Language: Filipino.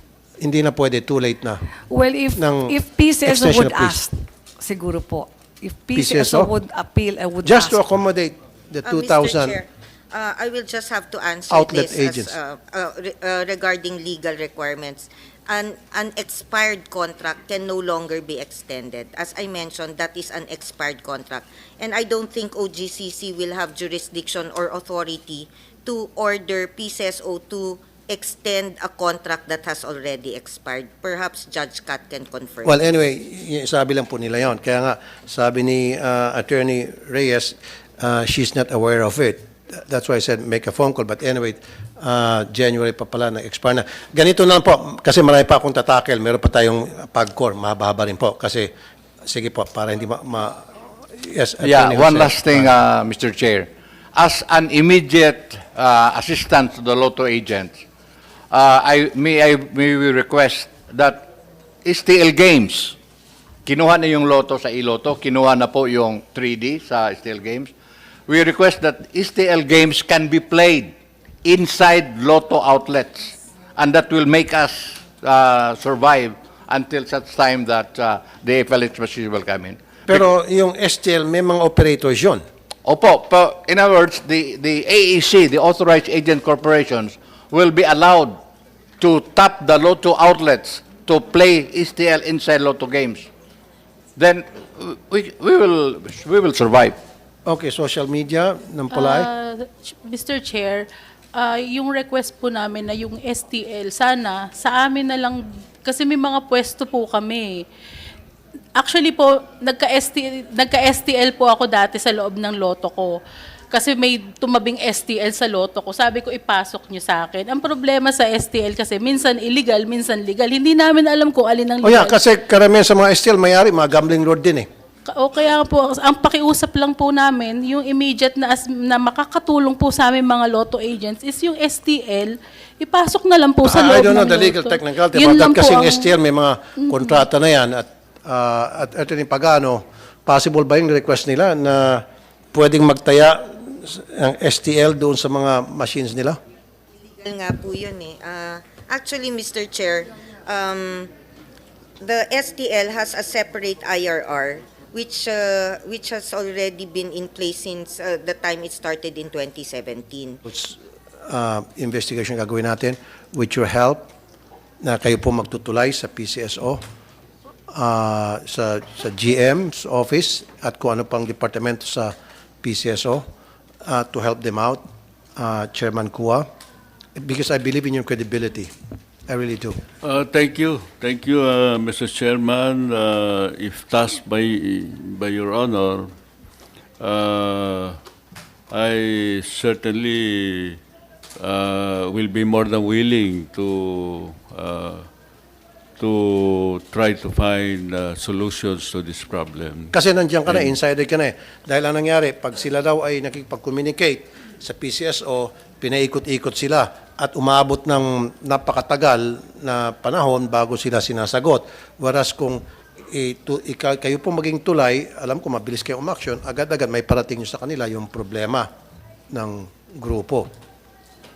Hindi na pwede, too late na. Well, if ng if PCSO would ask, siguro po. If PCSO? PCSO would appeal, I would Just ask. to accommodate the Uh, Mr. Chair, 2,000. uh, I will just have to answer Outlet this agents. as, uh, uh, re- uh, regarding legal requirements. An, an expired contract can no longer be extended. As I mentioned, that is an expired contract. And I don't think OGCC will have jurisdiction or authority to order PCSO to extend a contract that has already expired. Perhaps Judge Cat can confirm. Well, anyway, y- sabi lang po nila yon. Kaya nga, sabi ni uh, Attorney Reyes, uh, she's not aware of it. That's why I said make a phone call. But anyway, uh, January pa pala na-expire na. Ganito na lang po, kasi marami pa akong tatakel. Meron pa tayong pag-core, mahaba rin po. Kasi, sige po, para hindi ma... ma- yes, Yeah, one Jose. last thing, uh, Mr. Chair. As an immediate uh, assistant to the lotto agent, uh, I, may I may we request that STL Games, kinuha na yung lotto sa iLotto, kinuha na po yung 3D sa STL Games. We request that STL Games can be played inside lotto outlets, and that will make us uh, survive until such time that uh, the FLH machine will come in. Pero yung STL, may mga operators yon. Opo, pero in other words, the, the AEC, the Authorized Agent Corporations, will be allowed to tap the Lotto outlets to play STL inside Lotto games. Then we, we will we will survive. Okay, social media ng Pulay. Uh, Mr. Chair, uh, yung request po namin na yung STL, sana sa amin na lang, kasi may mga pwesto po kami. Actually po, nagka-STL, nagka-STL po ako dati sa loob ng loto ko. Kasi may tumabing STL sa loto ko. Sabi ko, ipasok nyo sa akin. Ang problema sa STL kasi minsan illegal, minsan legal. Hindi namin alam kung alin ang Oh yeah, legal. kasi karamihan sa mga STL, mayari, mga gambling lord din eh. O kaya po, ang pakiusap lang po namin, yung immediate na, as, na makakatulong po sa aming mga lotto agents is yung STL, ipasok na lang po sa I loob don't know the legal lotto. technicality Yun about that lang po kasi yung ang- STL may mga kontrata na yan at uh, at Attorney Pagano, possible ba yung request nila na pwedeng magtaya ng STL doon sa mga machines nila? Legal nga po yun eh. Ah, actually, Mr. Chair, um, the STL has a separate IRR which uh, which has already been in place since uh, the time it started in 2017. Which uh, investigation gagawin natin with your help na kayo po magtutulay sa PCSO uh, sa sa GM's office at kung ano pang departamento sa PCSO uh, to help them out, uh, Chairman Kua, because I believe in your credibility. I really do. Uh, Thank you. Thank you, uh, Mr. Chairman. Uh, If tasked by, by your honor, uh, I certainly uh, will be more than willing to, uh, to try to find uh, solutions to this problem. Kasi nandiyan ka na, insider ka na eh. Dahil ang nangyari, pag sila daw ay nakikipag-communicate sa PCSO, pinaikot-ikot sila at umabot ng napakatagal na panahon bago sila sinasagot. Whereas kung ito, ika, kayo po maging tulay, alam ko mabilis kayo umaksyon, agad-agad may parating nyo sa kanila yung problema ng grupo.